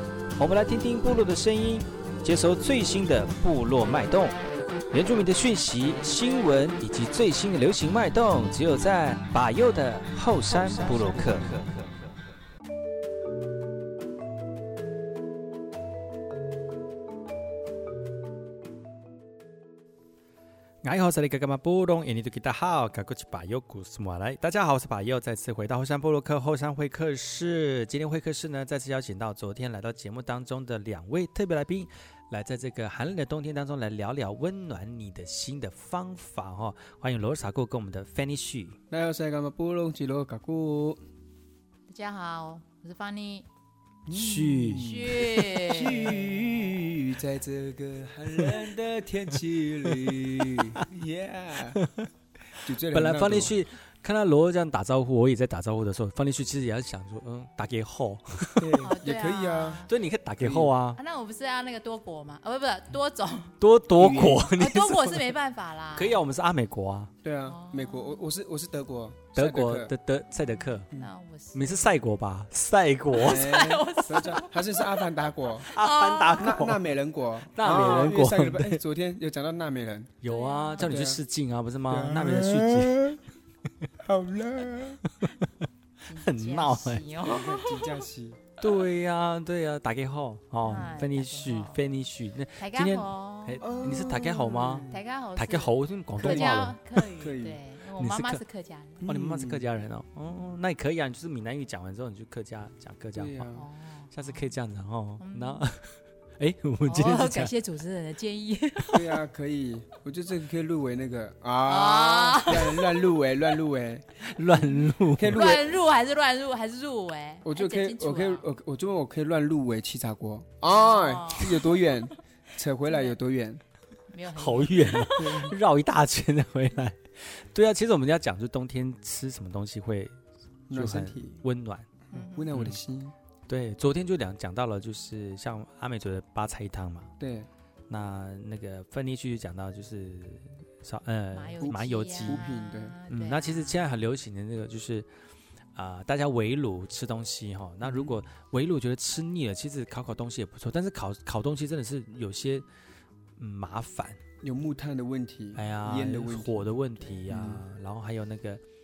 我们来听听部落的声音，接收最新的部落脉动、原住民的讯息、新闻以及最新的流行脉动，只有在把右的后山部落克。哎，好，这里格格玛布隆，印尼的吉他好，格古奇巴尤古斯莫来。大家好，我是巴尤，再次回到后山部落克后山会客室。今天会客室呢，再次邀请到昨天来到节目当中的两位特别来宾，来在这个寒冷的冬天当中来聊聊温暖你的心的方法哦。欢迎罗萨姑跟我们的 Fanny Xu。来，我是干嘛布隆吉罗嘎古大家好，我是 Funny 嗯旭 旭。旭，在这个寒冷的天气 里，Yeah，就这本来 Fanny Xu 看到罗这样打招呼，我也在打招呼的时候，Fanny Xu 其实也在想说，嗯，打给后，哦对，对也可以啊。对，你可以打给后啊啊，，那我不是要那个多博吗？啊，不不，多种，啊多多国， 你多博是没办法啦。 可以啊，我们是阿美国啊，对啊，美国，我我是我是德国，德国赛的德赛德克。那我是你是赛国吧？ 赛国，德克，哎不要这样还是是阿凡 达国、阿凡纳达纳国美人国、纳美人哦因为国上个礼拜，哎昨天有讲到纳美人，有啊，叫你去试镜啊，不是对吗啊？那边的续集， 好了，很闹哎紧张哦金假期，对呀，对呀，打给后哦哎，芬妮打给许后，芬妮许，那大今家天好，哎，你是打给好吗？大家好，打给好，我听广客东话家了。客客语语对，因为我你是妈妈客是客家人。哦，你妈妈是客家人哦，哦，那也可以啊，你就是闽南语讲完之后，你去客家讲客家对啊话，呀，哦，下次可以这样子哦。嗯那，哎，我们今天哦是感讲谢主持人的建议。对呀，可以，我觉得这个可以入围那个啊啊，乱乱入围，乱入围，乱录，可以入围 乱入还是乱入还是入围？我就可以，啊我可以，以我我就问我可以乱入围七炸锅，哎啊哦，有 多远？扯回来有多远？没有很好远哦， 绕一大圈再回来。对啊，其实我们要讲，就冬天吃什么东西会啊暖身体，温暖。嗯温暖我的心。对，昨天就讲讲到了，就是像阿美族的八菜汤嘛，对，那那个芬妮去讲到就是烧呃麻油鸡补啊、品对嗯，那其实现在很流行的那个就是啊、大家围炉吃东西哈、那如果围炉觉得吃腻了，其实烤烤东西也不错，但是烤烤东西真的是有些。嗯麻烦，有木炭的问题，哎呀，嗯烟的问题嗯火的问题呀、然后还有那个，